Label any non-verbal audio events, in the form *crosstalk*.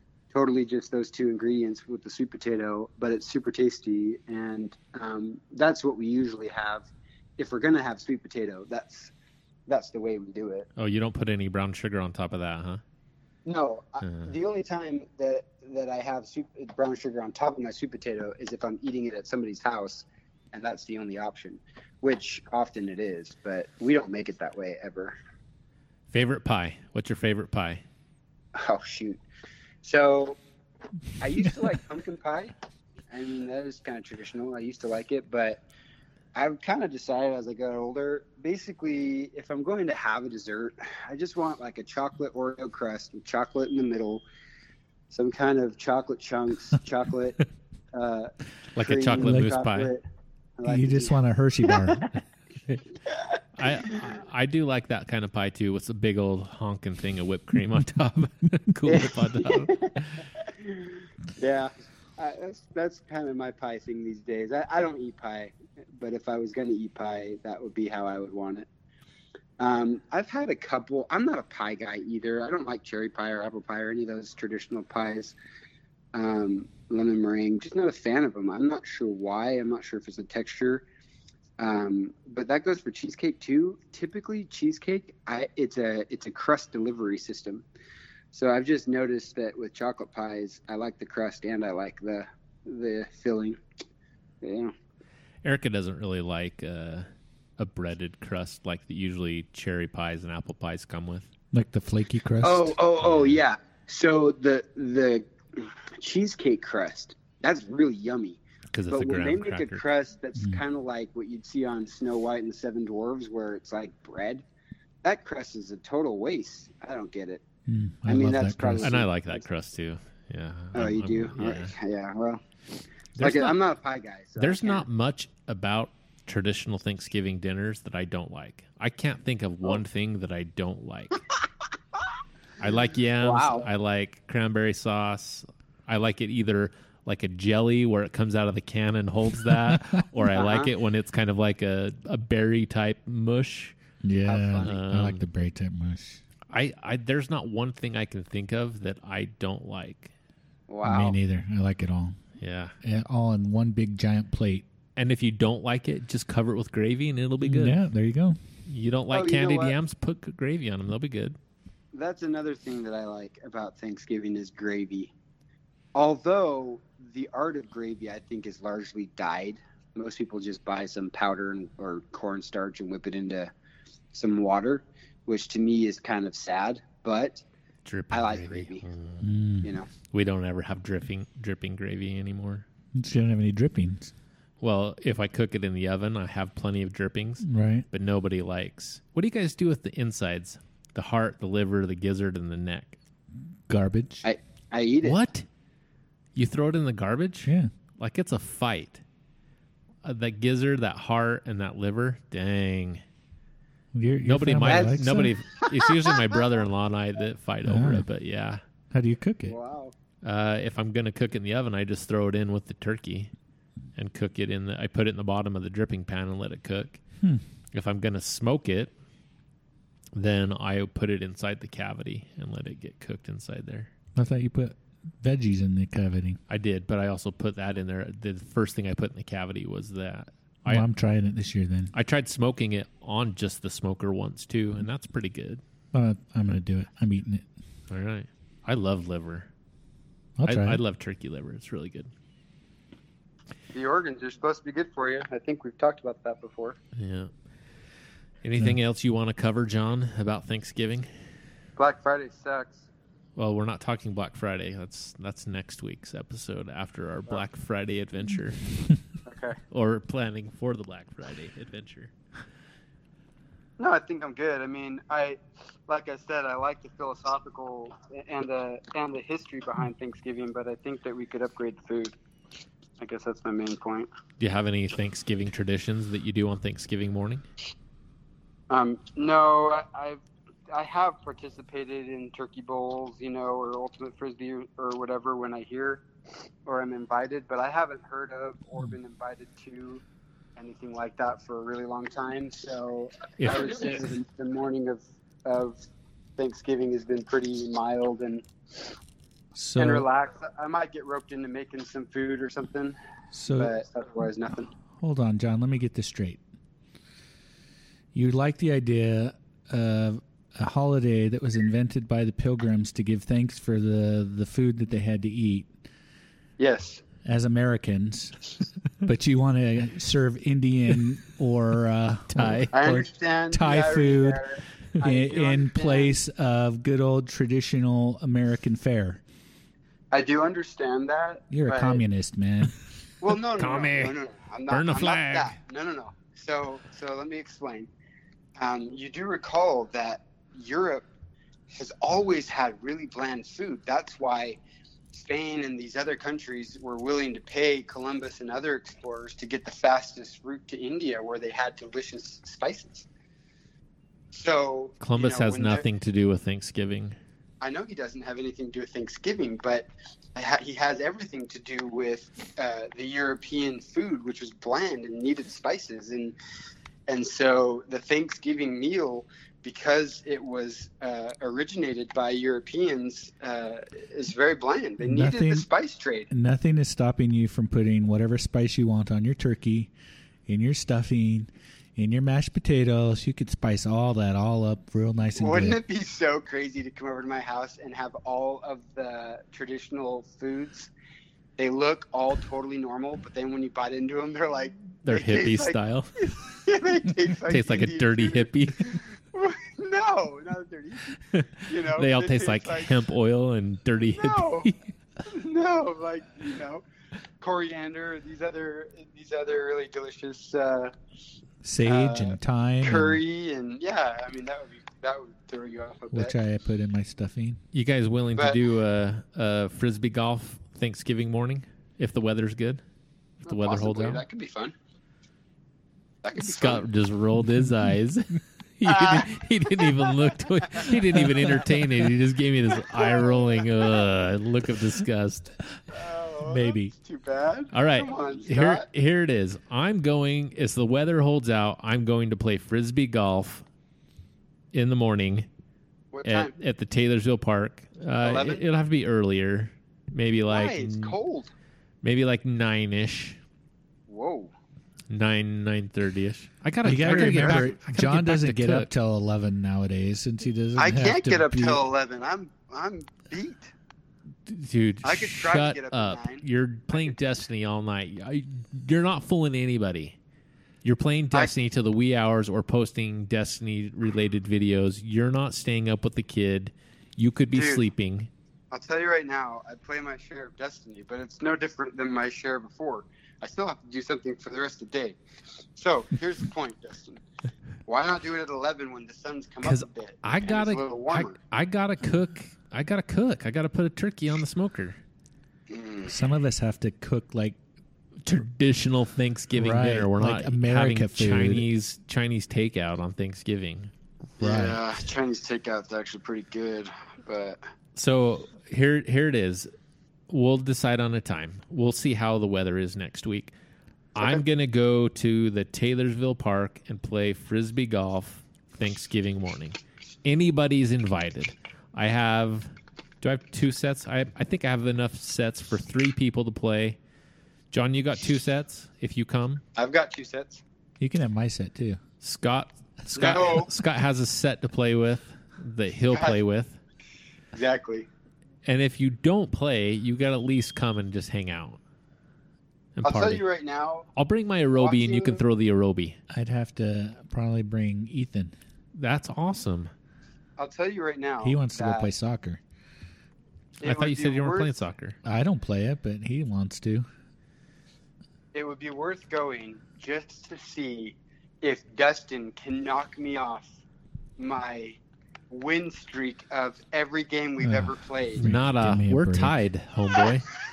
totally just those two ingredients with the sweet potato, but it's super tasty, and um, that's what we usually have. If we're gonna have sweet potato, that's that's the way we do it. Oh, you don't put any brown sugar on top of that, huh? No, I Uh-huh. the only time that that I have soup, brown sugar on top of my sweet potato is if I'm eating it at somebody's house, and that's the only option, which often it is. But we don't make it that way ever. Favorite pie? What's your favorite pie? *laughs* Oh shoot! So I used to like pumpkin pie. I mean, that is kind of traditional. I used to like it, but I've kind of decided as I got older. Basically, if I'm going to have a dessert, I just want like a chocolate Oreo crust with chocolate in the middle, some kind of chocolate chunks, chocolate, uh, Like a cream, chocolate mousse pie. chocolate. I like you to just do- want a Hershey bar. *laughs* I I- I do like that kind of pie too. With a big old honking thing of whipped cream on *laughs* top, cool whip on *laughs* top. yeah, I, that's that's kind of my pie thing these days. I, I don't eat pie, but if I was going to eat pie, that would be how I would want it. Um, I've had a couple. I'm not a pie guy either. I don't like cherry pie or apple pie or any of those traditional pies. Um, lemon meringue, just not a fan of them. I'm not sure why. I'm not sure if it's the texture. Um, but that goes for cheesecake too. Typically, cheesecake, I, it's a it's a crust delivery system. So I've just noticed that with chocolate pies, I like the crust and I like the the filling. Yeah. Erica doesn't really like uh, a breaded crust like that usually cherry pies and apple pies come with. like the flaky crust. Oh, oh, oh, yeah. So the the cheesecake crust that's really yummy. Because it's a But when they graham make cracker. Mm-hmm. a crust that's Mm. kind of like what you'd see on Snow White and the Seven Dwarves, where it's like bread, that crust is a total waste. I don't get it. Mm, I, I mean, love that's that crust. and I like that crust too. Yeah. Oh, I'm- you I'm- do? yeah. Yeah. yeah well, There's like, not- I'm not a pie guy. So I There's can't- not much about traditional Thanksgiving dinners that I don't like. I can't think of Oh. one thing that I don't *laughs* like. I like yams. Wow. I like cranberry sauce. I like it either like a jelly where it comes out of the can and holds *laughs* that, or I like Uh-huh. it when it's kind of like a, a berry type mush. yeah, I Um, like the berry tip mush. I, I there's not one thing I can think of that I don't like. Wow. Me neither. I like it all. Yeah. Eh, All in one big giant plate. And if you don't like it, just cover it with gravy and it'll be good. Yeah, there you go. You don't like Oh, you know candied what? yams, put g- gravy on them. They'll be good. That's another thing that I like about Thanksgiving is gravy. Although the art of gravy, I think, is largely dyed. Most people just buy some powder and, or cornstarch and whip it into some water, which to me is kind of sad. But Dripping I like gravy. gravy. Mm. Mm. you know, We don't ever have dripping dripping gravy anymore. She don't have any drippings, Well, if I cook it in the oven, I have plenty of drippings, right? but nobody likes. What do you guys do with the insides? The heart, the liver, the gizzard, and the neck. Garbage. I I eat it. What? You throw it in the garbage? yeah. Like it's a fight. Uh, that gizzard, that heart, and that liver. Dang. Your- your nobody family might. likes Nobody. that? *laughs* It's usually my brother-in-law and I that fight over Ah. it. But yeah, How do you cook it? Wow. uh, if I'm gonna cook it in the oven, I just throw it in with the turkey, and cook it in the. I put it in the bottom of the dripping pan and let it cook. If I'm gonna smoke it, then I put it inside the cavity and let it get cooked inside there. I thought you put veggies in the cavity. I did, but I also put that in there. The first thing I put in the cavity was that. I, Well, I, am trying it this year. Then I tried smoking it on just the smoker once too, and that's pretty good. Uh, I'm going to do it. I'm eating it. All right. I love liver. I'll I, try. I it. love turkey liver. It's really good. The organs are supposed to be good for you. I think we've talked about that before. Yeah. Anything else you want to cover, John, about Thanksgiving? Black Friday sucks. Well, we're not talking Black Friday. That's that's next week's episode after Oh. our Black Friday adventure *laughs* Okay. or planning for the Black Friday adventure. No, I think I'm good. I mean, I like I said, I like the philosophical and the and the history behind Thanksgiving, but I think that we could upgrade the food. I guess that's my main point. Do you have any Thanksgiving traditions that you do on Thanksgiving morning? Um, no, I, I've I have participated in turkey bowls, you know, or ultimate frisbee or, or whatever when I hear or I'm invited, but I haven't heard of or Hmm. been invited to anything like that for a really long time. So If- I would say the, the morning of of Thanksgiving has been pretty mild and, so, and relaxed. I might get roped into making some food or something, so but otherwise nothing. Hold on, John. Let me get this straight. You like the idea of a holiday that was invented by the pilgrims to give thanks for the, the food that they had to eat Yes. as Americans, but you want to serve Indian or uh, Thai I or understand. the Thai irony food there. in, I do in understand. place of good old traditional American fare. I do understand that. You're a but- communist, man. Well, no, no, Commie. no, no, no, no. I'm not, Burn the I'm not flag. that. No, no, no. So, so let me explain. Um, you do recall that Europe has always had really bland food. That's why Spain and these other countries were willing to pay Columbus and other explorers to get the fastest route to India, where they had delicious spices. So you Columbus know, has when they're- nothing to do with Thanksgiving. I know he doesn't have anything to do with Thanksgiving, but I ha- he has everything to do with uh, the European food, which was bland and needed spices, and and so the Thanksgiving meal, because it was uh, originated by Europeans, uh, is very bland. They needed Nothing- the spice trade. Nothing is stopping you from putting whatever spice you want on your turkey, in your stuffing, in your mashed potatoes. You could spice all that all up real nice and Wouldn't good. it be so crazy to come over to my house and have all of the traditional foods? They look all totally normal, but then when you bite into them, they're like They're It hippie tastes like- *laughs* style. *laughs* they taste like, Tastes like a Indian dirty food. hippie. *laughs* no, not a dirty. *laughs* You know, they all it taste like, hemp oil and dirty *laughs* No. hippie. *laughs* No, like you know, coriander. These other, these other really delicious uh, Sage uh, and thyme, and- curry, and yeah, I mean that would be that would throw you off a bit. which I put in my stuffing. You guys willing to But- do a, a frisbee golf Thanksgiving morning if the weather's good? If the weather holds Possibly, out? That could be fun. That could be Scott *laughs* fun. just rolled his eyes. *laughs* he, Uh, didn't, he didn't even look. To, he didn't even entertain it. He just gave me this eye rolling uh, look of disgust. Oh, maybe. that's too bad. All right, Come on, here Scott. here it is. I'm going. As the weather holds out, I'm going to play frisbee golf in the morning What at, time? at the Taylorsville Park. Uh, 11? it, will have to be earlier, maybe like Why? It's n- cold. maybe like nine ish, Whoa. nine nine thirty ish. I gotta, You I gotta gotta get remember, back- I gotta John back doesn't to get cook. up till eleven nowadays, since he doesn't. I have can't to get up be- till eleven. I'm I'm beat. Dude, I could try to shut get up at up. nine. You're playing Destiny all night. I- You're not fooling anybody. You're playing I- Destiny till the wee hours or posting Destiny related videos. You're not staying up with the kid. You could be Dude. sleeping. I'll tell you right now, I play my share of Destiny, but it's no different than my share before. I still have to do something for the rest of the day. So here's the point, Dustin. Why not do it at 11 when the sun's come up 'Cause a bit? I and it's gotta, a little I, warmer. I gotta cook. I gotta cook. I gotta put a turkey on the smoker. Mm. Some of us have to cook like Traditional Thanksgiving Right, dinner. We're like not America having food. Chinese Chinese takeout on Thanksgiving. Yeah, Chinese takeout's actually pretty good, but So here, here it is. We'll decide on a time. We'll see how the weather is next week. I'm gonna go to the Taylorsville Park and play frisbee golf Thanksgiving morning. Anybody's invited. I have. Do I have two sets? I I think I have enough sets for three people to play. John, you got two sets. If you come, I've got two sets. you can have my set too. Scott Scott No. Scott has a set to play with that he'll play with. Exactly. And if you don't play, you got to at least come and just hang out and I'll party. tell you right now, I'll bring my aerobie and you can Watching- throw the aerobie. I'd have to probably bring Ethan. That's awesome. I'll tell you right now. He wants to go that play soccer. it I thought would you be said you weren't worth- playing soccer. I don't play it, but he wants to. It would be worth going just to see if Dustin can knock me off my win streak of every game we've *sighs* Ugh. ever *laughs* played. Nada. me a uh, We're break. tied, homeboy. *laughs*